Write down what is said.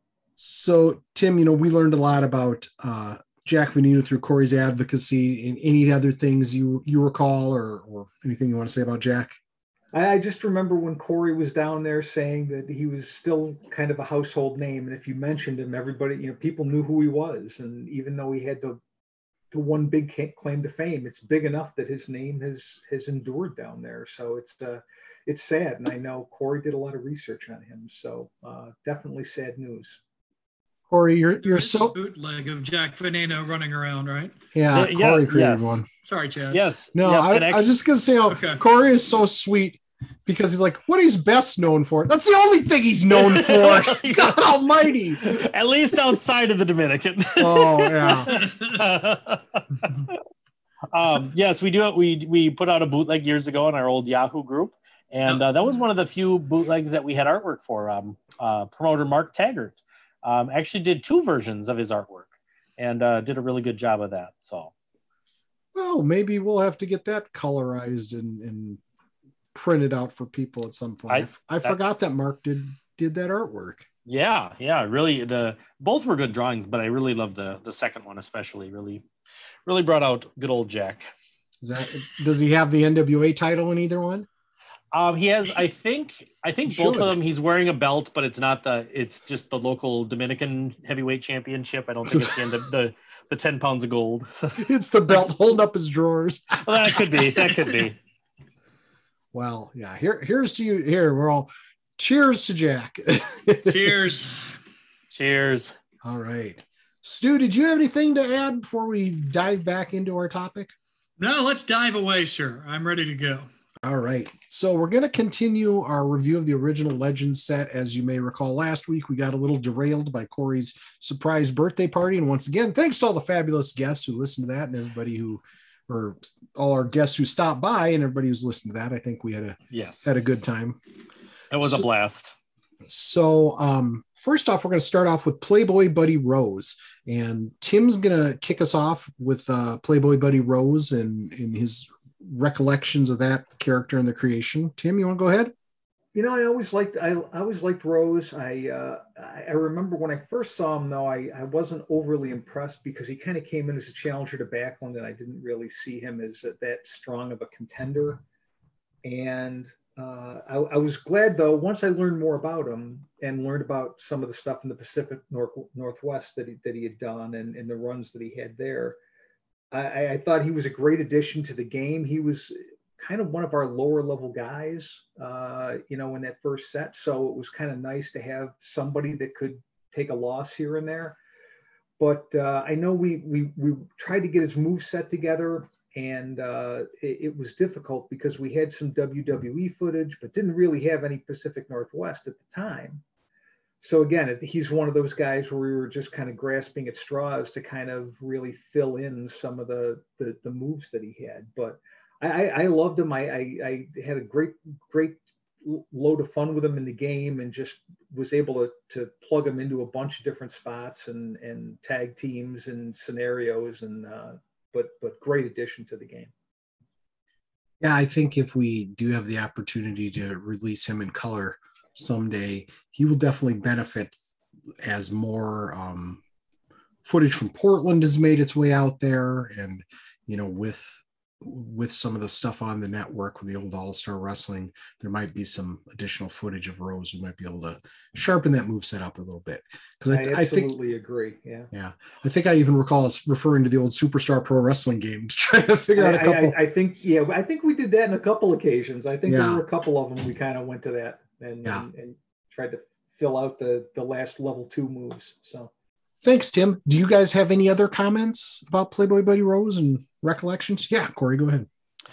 so Tim, you know, we learned a lot about uh, Jack Veneno through Corey's advocacy. And any other things you you recall, or or anything you want to say about Jack? I just remember when Corey was down there saying that he was still kind of a household name, and if you mentioned him, everybody, you know, people knew who he was. And even though he had the the one big claim to fame, it's big enough that his name has has endured down there. So it's uh, it's sad. And I know Corey did a lot of research on him. So uh, definitely sad news. Corey, you're you're so bootleg of Jack Veneno running around, right? yeah. Yeah, Corey created yes. one. Sorry, Chad. Yes. No, yes, I, and I was just gonna say how Okay. Corey is so sweet because he's like, what he's best known for. That's the only thing he's known for. God Almighty. at least outside of the Dominican. Oh yeah. um, yes, we do. It. We we put out a bootleg years ago in our old Yahoo group, and uh, that was one of the few bootlegs that we had artwork for. Um, uh, promoter Mark Taggart um, actually did two versions of his artwork, and uh, did a really good job of that. So Well, maybe we'll have to get that colorized and, and printed out for people at some point. I, I that- forgot that Mark did did that artwork. yeah, yeah, really, the both were good drawings, but I really love the the second one especially. Really, really brought out good old Jack. Is that does he have the NWA title in either one? Um, he has, I think, I think both of them. He's wearing a belt, but it's not the. It's just the local Dominican heavyweight championship. I don't think it's the end of the the ten pounds of gold. It's the belt holding up his drawers. well, that could be. That could be. Well, yeah. Here, here's to you. Here, we're all cheers to Jack. Cheers. Cheers. all right. Stu, did you have anything to add before we dive back into our topic? No, let's dive away, sir. I'm ready to go. All right. So we're going to continue our review of the original Legend set. As you may recall, last week we got a little derailed by Corey's surprise birthday party. And once again, thanks to all the fabulous guests who listened to that and everybody who, or all our guests who stopped by and everybody who's listened to that. I think we had a Yes, had a good time. it was a blast. So, um, first off, we're going to start off with Playboy Buddy Rose, and Tim's going to kick us off with uh, Playboy Buddy Rose and, and his recollections of that character and the creation. Tim, you want to go ahead? You know, I always liked I, I always liked Rose. I uh, I remember when I first saw him though, I, I wasn't overly impressed because he kind of came in as a challenger to Backlund, and I didn't really see him as that strong of a contender. And uh, I, I was glad though once I learned more about him and learned about some of the stuff in the Pacific North, Northwest that he that he had done and, and the runs that he had there. I- I thought he was a great addition to the game. He was kind of one of our lower level guys, uh, you know, in that first set. So it was kind of nice to have somebody that could take a loss here and there. But uh, I know we we we tried to get his move set together, and uh, it, it was difficult because we had some WWE footage, but didn't really have any Pacific Northwest at the time. So again, he's one of those guys where we were just kind of grasping at straws to kind of really fill in some of the the, the moves that he had. But I, I, loved him. I, I, I had a great, great load of fun with him in the game and just was able to, to plug him into a bunch of different spots and, and tag teams and scenarios. And, uh, but, but great addition to the game. Yeah, I think if we do have the opportunity to release him in color someday, he will definitely benefit as more um, footage from Portland has made its way out there, and you know, with with some of the stuff on the network with the old All Star Wrestling, there might be some additional footage of Rose. We might be able to sharpen that move set up a little bit because I, I, I think absolutely agree. Yeah. yeah, I think I even recall us referring to the old Superstar Pro Wrestling game to try to figure out a I, couple. I, I think, yeah, I think we did that in a couple occasions. I think Yeah. there were a couple of them we kind of went to that and, Yeah. and, and tried to fill out the, the last level two moves. So. Thanks, Tim. Do you guys have any other comments about Playboy Buddy Rose and recollections? Yeah, Corey, go ahead.